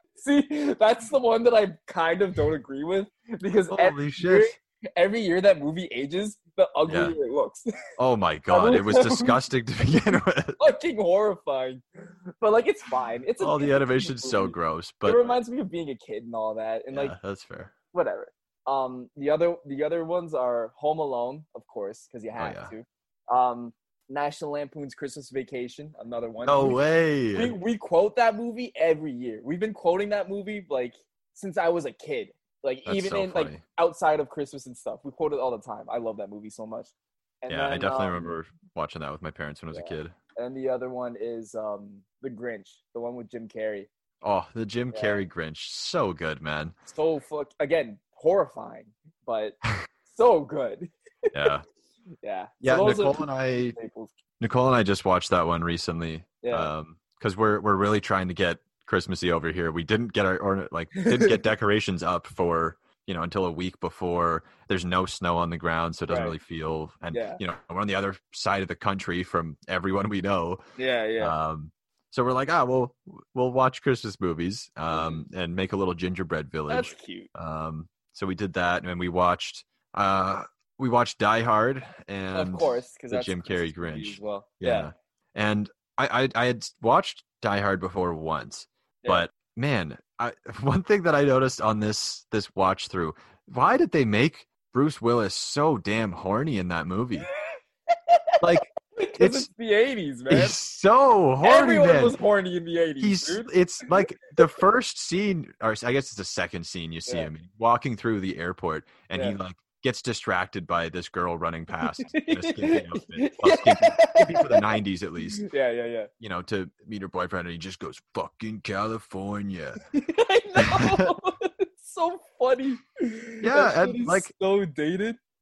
see that's the one that i kind of don't agree with because every, holy year, shit every year that movie ages the uglier it looks oh my god it was love- disgusting to begin with fucking horrifying but like it's fine it's a- all the it's a animation's so movie. gross it but reminds me of being a kid and all that and like yeah, that's fair whatever um the other the other ones are home alone of course Oh, because you have to um national lampoon's christmas vacation another one no we, we, way we quote that movie every year we've been quoting that movie like since i was a kid Like That's even so in funny. like outside of Christmas and stuff, we quote it all the time. I love that movie so much. And yeah, I then, definitely um, remember watching that with my parents when I was yeah. a kid. And the other one is um, The Grinch, the one with Jim Carrey. Oh, the Jim Yeah. Carrey Grinch, so good, man. So fuck again, horrifying, but so good. Yeah, Yeah. So yeah. those Nicole are and I, staples. Nicole and I just watched that one recently. Yeah. because um, we're we're really trying to get Christmassy over here. We didn't get our or like didn't get decorations up for you know until a week before. There's no snow on the ground, so it doesn't Right. really feel. And Yeah. you know we're on the other side of the country from everyone we know. yeah, yeah. Um, so we're like, ah, well, we'll watch Christmas movies um, and make a little gingerbread Mm-hmm. That's village. cute. Um, so we did that, and we watched uh, we watched Die Hard and of course, because the that's a Jim Carrey Christmas movie Grinch. as well. yeah. And I, I I had watched Die Hard before once, Yeah. but man, I, one thing that I noticed on this this watch through, why did they make Bruce Willis so damn horny in that movie? Like 'Cause It's- it's, the '80s, man. he's so horny. Everyone man. was horny in the '80s, he's dude. it's like the first scene or i guess it's the second scene you see Yeah. him walking through the airport and he Yeah. like gets distracted by this girl running past in a skimpy outfit well, skimpy, skimpy for the 90s at least Yeah, yeah, yeah. you know to meet her boyfriend and he just goes fucking california I know. it's so funny. Yeah, That and, shit is like- so dated.